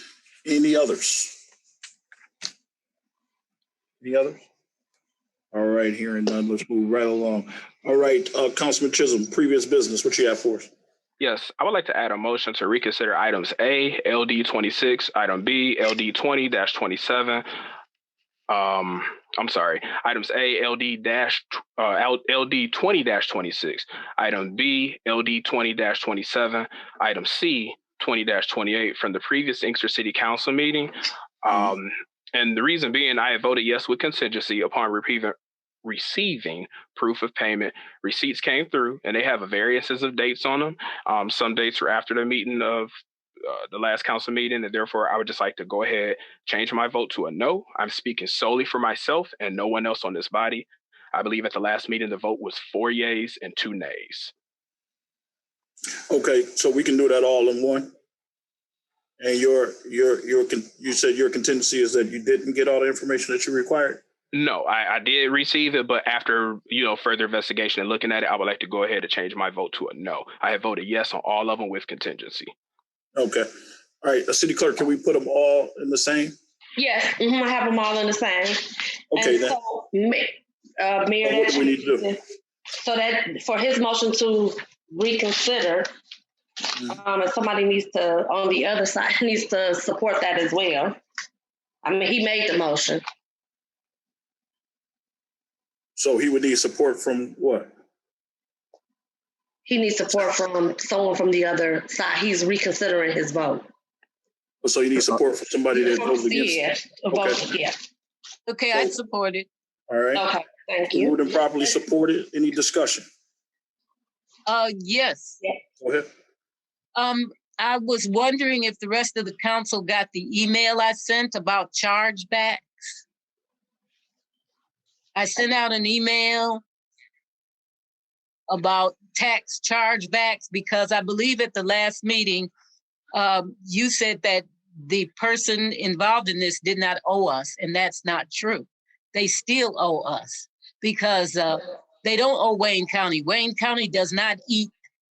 Any others? Any others? All right, hearing none, let's move right along. All right, uh, Councilman Chisholm, previous business, what you have for us? Yes, I would like to add a motion to reconsider items A, LD twenty-six, item B, LD twenty twenty-seven. Um, I'm sorry, items A, LD dash, uh, L- LD twenty twenty-six, item B, LD twenty twenty-seven, item C, twenty twenty-eight from the previous Inkster City Council meeting. Um, and the reason being, I had voted yes with contingency upon receiving, receiving proof of payment. Receipts came through and they have variances of dates on them. Um, some dates were after the meeting of uh, the last council meeting, and therefore I would just like to go ahead, change my vote to a no. I'm speaking solely for myself and no one else on this body. I believe at the last meeting, the vote was four yays and two nays. Okay, so we can do that all in one? And your, your, your, con- you said your contingency is that you didn't get all the information that you required? No, I, I did receive it, but after you know further investigation and looking at it, I would like to go ahead and change my vote to a no. I have voted yes on all of them with contingency. Okay, all right, uh, City Clerk, can we put them all in the same? Yes, mhm, I have them all in the same. Okay, And then, so, Ma- uh, Mayor, What do we need to do? So that, for his motion to reconsider, um, and somebody needs to, on the other side, needs to support that as well. I mean, he made the motion. so he would need support from what? He needs support from someone from the other side. He's reconsidering his vote. So you need support from somebody that goes against? Yeah, a vote, yeah. Okay, I support it. All right, Okay, Oh, thank you. moved and properly supported, any discussion? Uh, yes. Go ahead. Um, I was wondering if the rest of the council got the email I sent about chargebacks. I sent out an email about tax chargebacks because I believe at the last meeting, um, you said that the person involved in this did not owe us, and that's not true. They still owe us because, uh, they don't owe Wayne County. Wayne County does not eat